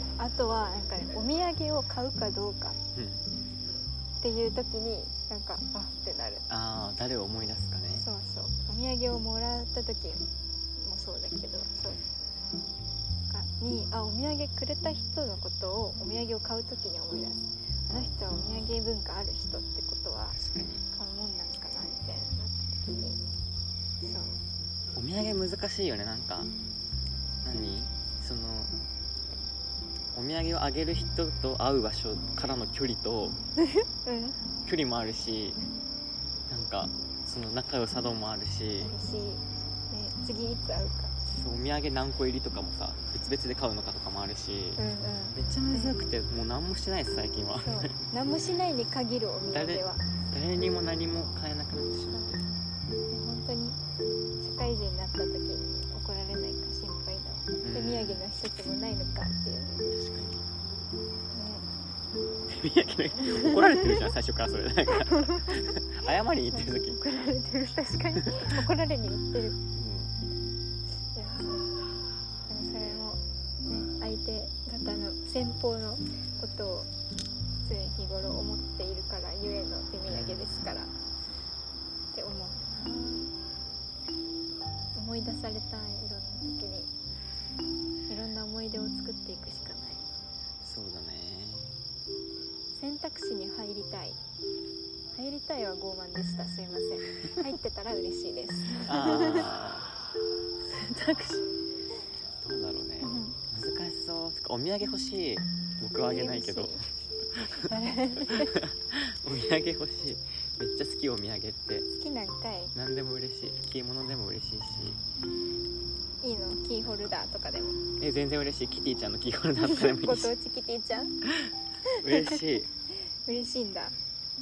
あとはなんかねお土産を買うかどうかうんうんうんっていう時になんかあってなるああ誰を思い出すかねそうそうお土産をもらった時もそうだけどそうにあお土産くれた人のことをお土産を買う時に思い出すあの人はお土産文化ある人ってことは確かに買うもんなんかなみたいになった時にそうお土産難しいよねなんか何そのお土産をあげる人と会う場所からの距離とうん距離もあるしなんかその仲良さ度もある嬉ししいね次いつ会うかそうお土産何個入りとかもさ別々で買うのかとかもあるしうんうんめっちゃむずくてもう何もしてないです最近はそう何もしないに限るお土産は、誰ね、誰にも何も買えなくなってしまって本当に社会人になった時に怒られないか心配だわう手ん土産の一つもないのかっていうね確かに宮城ね怒られてるじゃん最初からそれなんか謝りに行ってる時、うん、怒られてる確かに怒られに行ってるいやーでもそれもね相手方の先方のことを常日頃思っているからゆえの手土産ですからって思うな思い出されたいいろんな時にいろんな思い出を作っていくしかないそうだね選択肢に入りたい入りたいは傲慢でしたすいません入ってたら嬉しいですああ選択肢どうだろうねうん難しそうてかお土産欲しい僕はあげないけどお嬉土しい 産欲しいめっちゃ好きお土産って好きなんかい何でも嬉しい着物でも嬉しいしいいのキーホルダーとかでもえ全然嬉しいキティちゃんのキーホルダーとかで もいごいし当地キティちゃん嬉しい嬉しいんだ